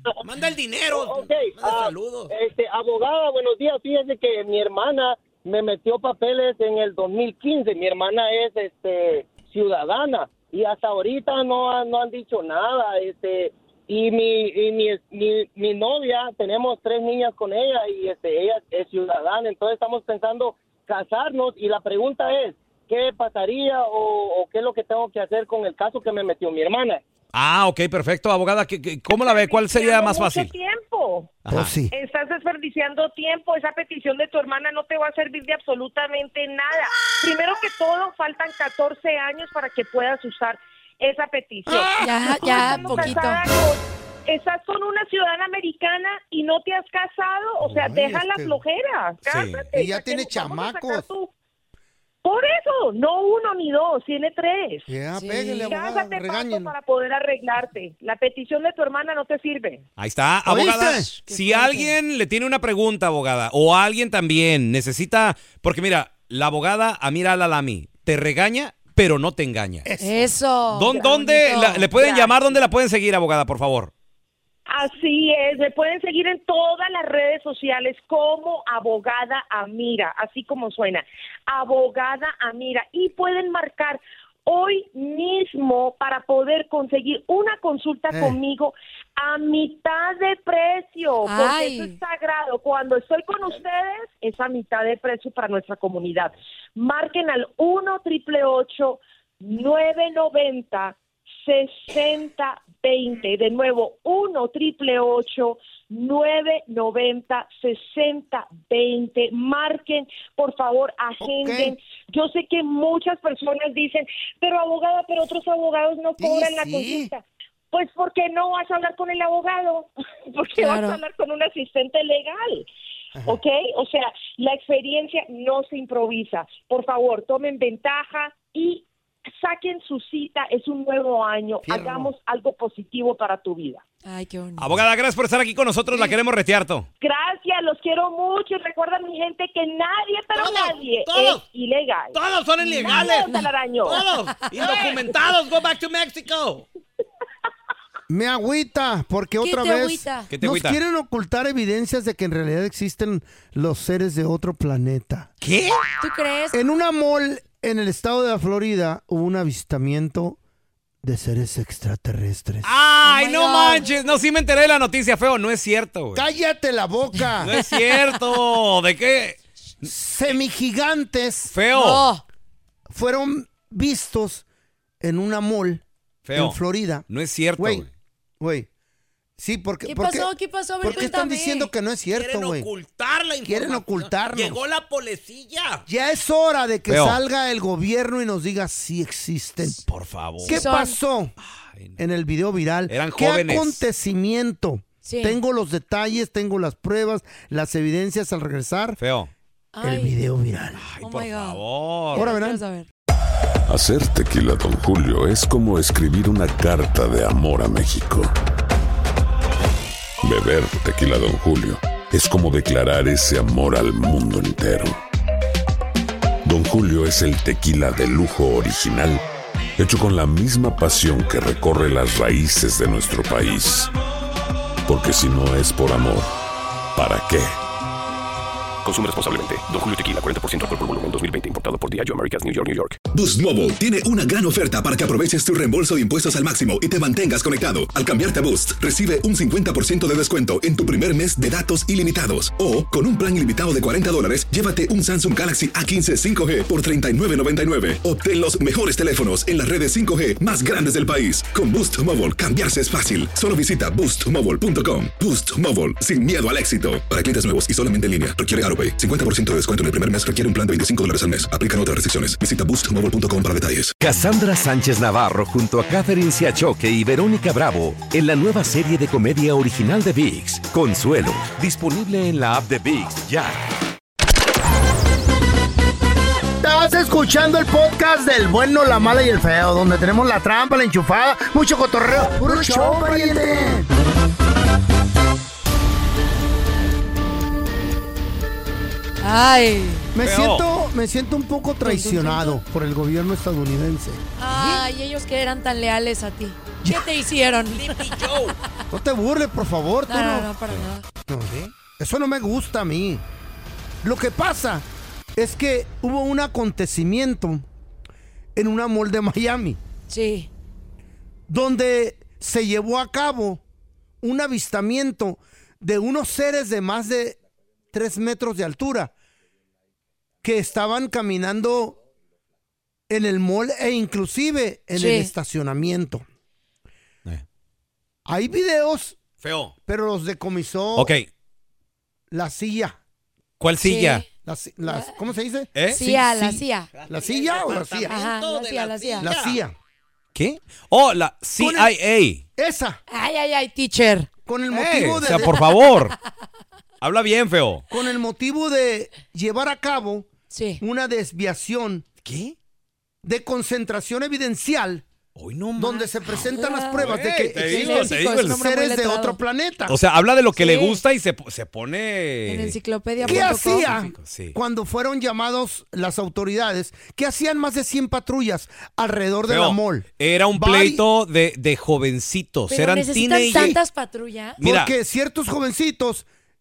Manda el dinero. Ok, ah, Este, abogada, buenos días. Fíjese que mi hermana me metió papeles en el 2015. Mi hermana es este ciudadana y hasta ahorita no, ha- no han dicho nada. Este, y mi, y mi, mi, mi novia, tenemos tres niñas con ella y este, ella es ciudadana. Entonces estamos pensando casarnos y la pregunta es, ¿qué pasaría o, o qué es lo que tengo que hacer con el caso que me metió mi hermana? Ah, ok, perfecto, abogada. ¿qué- qué- ¿Cómo la ve? ¿Cuál sería Desperdiciando más mucho fácil? tiempo. Pues sí. Estás desperdiciando tiempo. Esa petición de tu hermana no te va a servir de absolutamente nada. Primero que todo, faltan 14 años para que puedas usar esa petición. Ya, ya, Estamos poquito. casada con- Estás con una ciudadana americana y no te has casado. O sea, Ay, deja la este- flojera. Cásate. Y ya ¿Para qué tiene nos vamos a sacar chamacos. tú? Por eso, no uno ni dos, tiene tres. Ya, Sí. pégale, abogada, Cásate, Pato, regáñenlo. para poder arreglarte. La petición de tu hermana no te sirve. Ahí está, ¿Oíste? abogada. Qué Si alguien le tiene una pregunta, abogada, o alguien también necesita, porque mira, la abogada Amira Lalami te regaña, pero no te engaña. Eh, Oh, Eso. ¿Dó- Qué ¿Dónde bonito. la- le pueden Gracias. llamar? ¿Dónde la pueden seguir, abogada, por favor? Así es, me pueden seguir en todas las redes sociales como Abogada Amira, así como suena, Abogada Amira, y pueden marcar hoy mismo para poder conseguir una consulta Eh. conmigo a mitad de precio, porque Ay. eso es sagrado. Cuando estoy con ustedes es a mitad de precio para nuestra comunidad. Marquen al 1 triple 990 6020. De nuevo, 1 triple 990 6020. Marquen, por favor, agenden. Ok. Yo sé que muchas personas dicen, pero abogada, pero otros abogados no Sí, cobran la sí. consulta. Pues porque no vas a hablar con el abogado, porque Claro. vas a hablar con un asistente legal. ¿Ok? O sea, la experiencia no se improvisa. Por favor, tomen ventaja y saquen su cita. Es un nuevo año. Fierro. Hagamos algo positivo para tu vida. Ay, qué bonito. Abogada, gracias por estar aquí con nosotros, la queremos retearto. Gracias, los quiero mucho. Y recuerda, mi gente, que nadie, pero Todos, nadie todos. es ilegal. Todos son ilegales. Todos, telaraño. Todos. indocumentados, go back to Mexico. Me agüita, porque ¿Qué otra te vez agüita? ¿Qué te nos agüita? quieren ocultar evidencias de que en realidad existen los seres de otro planeta. ¿Qué? ¿Tú crees? En una mall en el estado de la Florida hubo un avistamiento de seres extraterrestres. Ah, ¡Ay, no manches! No, sí me enteré de la noticia, feo. No es cierto, güey. ¡Cállate la boca! No es cierto. ¿De qué? Semigigantes Feo. No. fueron vistos en una mall Feo. en Florida. No es cierto, Güey, güey. Güey. Sí, porque. ¿Qué ¿por pasó? ¿Qué pasó? A ver, ¿Por qué están cuéntame. diciendo que no es cierto, güey? ocultar la Quieren información. ocultarnos. Llegó la policía. Ya es hora de que Feo. salga el gobierno y nos diga si existen. Por favor. ¿Qué son. pasó Ay, no. en el video viral? Eran ¿Qué jóvenes. acontecimiento? Sí. Tengo los detalles, tengo las pruebas, las evidencias al regresar. Feo. El Ay, video viral. Ay, Oh por my God. favor. Ahora verán. quiero saber. Hacer tequila, Don Julio, es como escribir una carta de amor a México. Beber tequila, Don Julio, es como declarar ese amor al mundo entero. Don Julio es el tequila de lujo original, hecho con la misma pasión que recorre las raíces de nuestro país. Porque si no es por amor, ¿para qué? Consume responsablemente. Don Julio Tequila, 40% alcohol por volumen, 2020. Importado por Diageo Americas, New York, New York. Boost Mobile tiene una gran oferta para que aproveches tu reembolso de impuestos al máximo y te mantengas conectado. Al cambiarte a Boost, recibe un 50% de descuento en tu primer mes de datos ilimitados. O, con un plan ilimitado de 40 dólares, llévate un Samsung Galaxy A15 5G por $39.99. Obtén los mejores teléfonos en las redes 5G más grandes del país. Con Boost Mobile, cambiarse es fácil. Solo visita boostmobile.com. Boost Mobile, sin miedo al éxito. Para clientes nuevos y solamente en línea, requiere AroPay. 50% de descuento en el primer mes requiere un plan de 25 dólares al mes. Aplican otras restricciones. Visita boostmobile.com para detalles. Cassandra Sánchez Navarro junto a Catherine Siachoque y Verónica Bravo en la nueva serie de comedia original de VIX, Consuelo, disponible en la app de VIX ya. Estás escuchando el podcast del bueno, la mala y el feo, donde tenemos la trampa, la enchufada, mucho cotorreo. ¡Puro show, pariente! Ay. Me Feo. siento, me siento un poco traicionado por el gobierno estadounidense. Ay, ellos que eran tan leales a ti. ¿Qué te hicieron? No te burles, por favor. tú No, no, no- no, para nada. No, Eso no me gusta a mí. Lo que pasa es que hubo un acontecimiento en una mall de Miami Sí. donde se llevó a cabo un avistamiento de unos seres de más de 3 metros de altura que estaban caminando en el mall e inclusive en Sí. el estacionamiento. Eh. Hay videos, Feo. pero los decomisó Ok. la silla. ¿Cuál Sí. silla? La ci- las- ¿Cómo se dice? ¿Eh? Sí, CIA, la sí. CIA. Ah. ¿La silla o la silla? Ajá, la CIA, la CIA. La silla. ¿Qué? Oh, la CIA. Esa, Ay, ay, ay, teacher. con el Ey, motivo o de, sea, por favor. Habla bien, feo. con el motivo de llevar a cabo Sí. una desviación ¿Qué? de concentración evidencial Hoy no donde más. se presentan las pruebas de que Güey, te digo, existen te digo, el- seres de letrado. otro planeta. O sea, habla de lo que Sí. le gusta y se, po- se pone. En enciclopedia. ¿Qué hacía Sí. cuando fueron llamados las autoridades? ¿Qué hacían más de 100 patrullas alrededor de Feo. la mall? Era un Vari- pleito de, de jovencitos. Pero Pues Eran necesitan teenagers. tantas patrullas. Mira. Porque ciertos jovencitos